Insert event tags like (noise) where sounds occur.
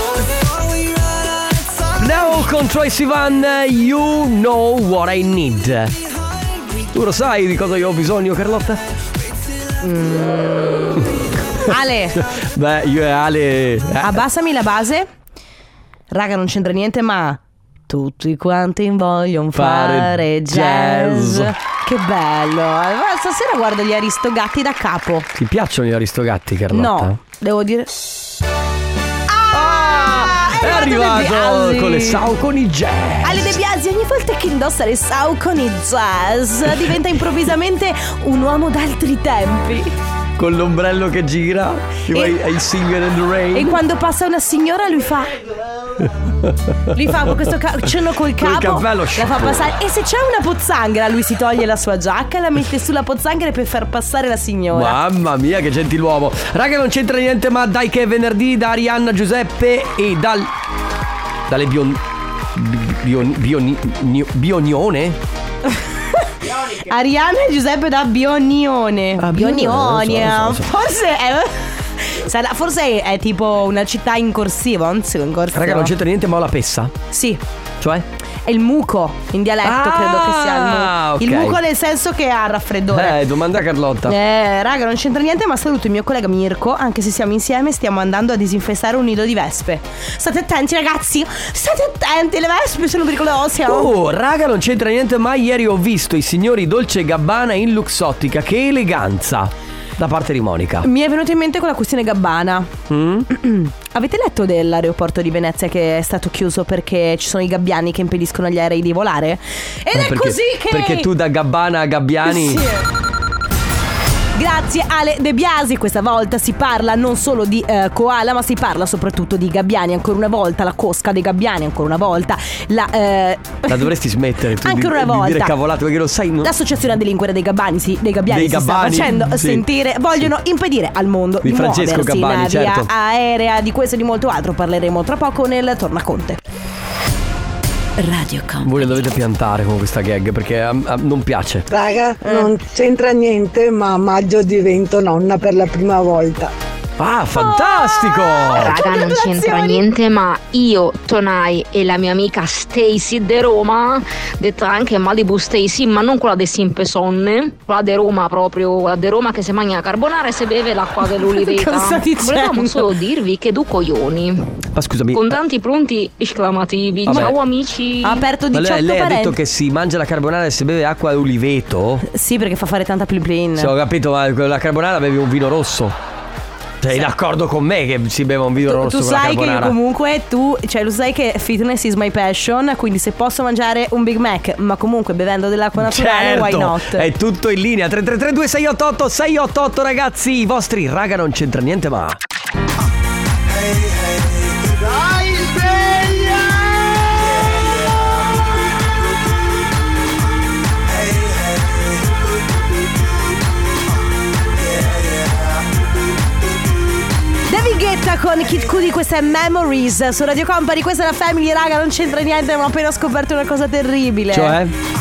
Now con Tracy Van, you know what I need. Tu lo sai di cosa io ho bisogno, Carlotta? Ale, Beh, io e Ale. eh, abbassami la base. Raga, non c'entra niente, ma tutti quanti vogliono Fare fare, jazz. jazz. Che bello. Allora, Stasera guardo gli Aristogatti da capo. Ti piacciono gli aristogatti, Carlotta? No, devo dire. Ah, È De arrivato Biasi. con le sau con i jazz. Ale De Biasi ogni volta che indossa le sau con i jazz diventa improvvisamente un uomo d'altri tempi. con l'ombrello che gira, che vai ai Singer and the Rain. E quando passa una signora lui (laughs) fa Lui fa questo ca- cenno col Col capo cappello, La fa passare E se c'è una pozzanghera Lui si toglie la sua giacca e La mette sulla pozzanghera Per far passare la signora Mamma mia, che gentiluomo. Raga, non c'entra niente, ma dai che è venerdì da Arianna Giuseppe e dal... Dalle bion... bion... bion... bion... bionione? Arianna e Giuseppe da Bionione. Bionione. eh. non Ah, so, non so, non so. Forse è. (laughs) sarà- forse è tipo una città in corsivo, anzi in corsivo. Raga, non c'entra niente, ma ho la pessa. Sì. Cioè? È il muco, in dialetto Ah, credo che sia il muco. Il ok. muco nel senso che ha raffreddore. Eh, domanda a Carlotta. Eh, raga, non c'entra niente, ma saluto il mio collega Mirko. Anche se siamo insieme, stiamo andando a disinfestare un nido di vespe. State attenti, ragazzi! State attenti, le vespe sono pericolose. Oh, raga, non c'entra niente, ma ieri ho visto i signori Dolce e Gabbana in Luxottica. Che eleganza! Da parte di Monica. Mi è venuta in mente quella questione Gabbana. Mm? (clears throat) Avete letto dell'aeroporto di Venezia che è stato chiuso perché ci sono i gabbiani che impediscono agli aerei di volare? Ed Ma è perché- così che. Perché tu da Gabbana a Gabbiani... Sì. Grazie Ale De Biasi, questa volta si parla non solo di eh, koala ma si parla soprattutto di gabbiani, ancora una volta la cosca dei gabbiani, ancora una volta la... eh, La dovresti smettere (laughs) tu Anche di, una di dire volta. cavolate perché lo sai non... L'associazione a delinquere dei gabbani, sì, dei gabbiani Dei si gabbani, sta facendo sì. sentire, vogliono impedire al mondo Di di, Francesco muoversi Gabbani, in via certo. aerea, di questo e di molto altro parleremo tra poco nel Tornaconte. Radio Voi la dovete piantare con questa gag perché a- a- non piace. Raga, Eh. non c'entra niente, ma a maggio divento nonna per la prima volta. Ah, fantastico! Ah. Raga, non c'entra niente, ma io, Tonai e la mia amica Stacy de Roma, detta anche Malibu Stacy, ma non quella dei Simpsonne, quella de Roma proprio, quella de Roma che si mangia la carbonara e si beve l'acqua dell'uliveta. (laughs) Cosa stai dicendo? Volevamo solo dirvi che du coglioni. Ma Ah, scusami. Con tanti pronti esclamativi. Vabbè. Ciao amici. Ha aperto Ma 18 lei, lei ha parenti. detto che si mangia la carbonara e si beve acqua d'oliveto? Sì, perché fa fare tanta plin plin. Se ho capito, ma con la carbonara bevi un vino rosso. Sei d'accordo con me che si beva un vino rosso Tu con la sai che io carbonara? comunque tu, cioè lo sai che fitness is my passion, quindi se posso mangiare un Big Mac, ma comunque bevendo dell'acqua naturale, Certo, why not? è tutto in linea 3332 688 688 ragazzi i vostri raga non c'entra niente ma Eh. Dai, sveglia! David Guetta con Kid Cudi, questa è Memories su Radio Company, questa è la Family, raga, non c'entra niente, ma ho appena scoperto una cosa terribile. Cioè?